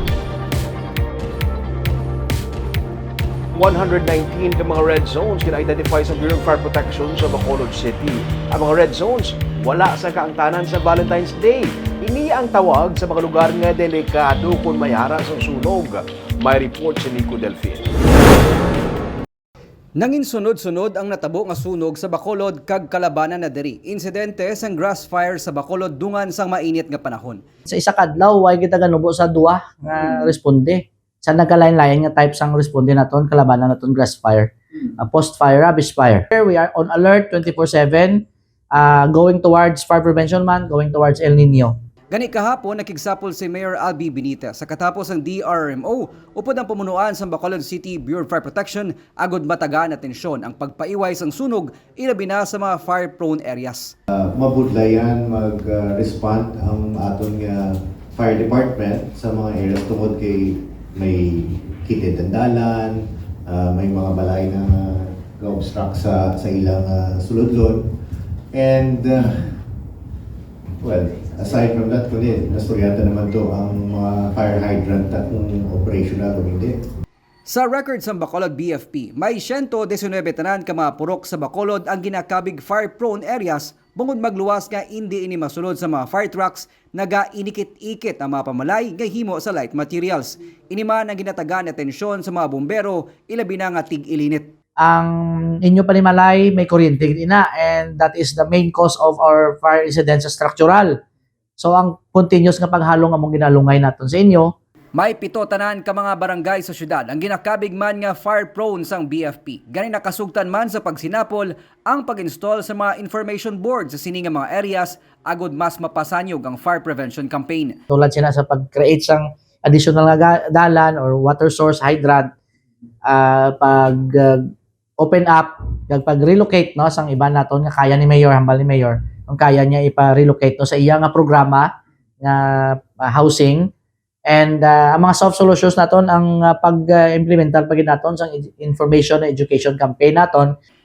...119 ka mga red zones kina-identify sa Bureau of Fire Protection sa Bacolod City. Ang mga red zones, wala sa kaangtanan sa Valentine's Day. Ini ang tawag sa mga lugar nga delikado kung may aras ang sunog. May report si Nico Delfin. Nangin sunod-sunod ang natabo nga sunog sa Bacolod kag kalabanan na diri. Insidente sang grass fire sa Bacolod dungan sang mainit nga panahon. sa isa kadlaw way kita ganubo sa duwa nga responde sa nagkalain-lain nga type sang responde naton kalabanan naton grass fire uh, post fire rubbish fire Here we are on alert 24/7 uh, going towards fire prevention month going towards El Nino Gani kahapon nakigsapol si Mayor Albi Benitez sa katapos ng DRMO upod ang pamunuan sa Bacolod City Bureau of Fire Protection agod matagaan atensyon ang pagpaiway sang sunog ilabi na sa mga fire-prone areas. mabudlayan mag-respond ang aton nga fire department sa mga areas tungod kay may kitid ang dalan, ah, may mga balay na ga-obstruct sa sa ilang uh, sulodlon. And ah, well, aside from that kundi nastoryata naman to ang mga fire hydrant at kung operational o hindi. Sa record sa Bacolod BFP, may 119 tanan ka mga purok sa Bacolod ang ginakabig fire-prone areas bungod magluwas nga hindi ini masulod sa mga fire trucks naga inikit-ikit ang mga pamalay nga himo sa light materials. Ini man ang ginatagan atensyon sa mga bumbero ilabi na nga tig-ilinit. Ang inyo panimalay may kuryente ina and that is the main cause of our fire incidents sa structural so ang continuous nga paghalong among ginalungay naton sa inyo May pito tanan ka mga barangay sa syudad ang ginakabig man nga fire-prone sang BFP. Gani nakasugtan man sa pagsinapol ang pag-install sa mga information board sa sini nga mga areas agod mas mapasanyog ang fire prevention campaign. tulad sila sa pag-create sang additional nga ga- dalan or water source hydrant ah, pag ah, open up kag pag-relocate no sang iba naton nga kaya ni mayor hambal ni mayor ang kaya niya ipa-relocate no sa iya nga programa nga ah, housing and ah, ang mga soft solutions naton ang ah, pag-implemental pag naton sang information and education campaign naton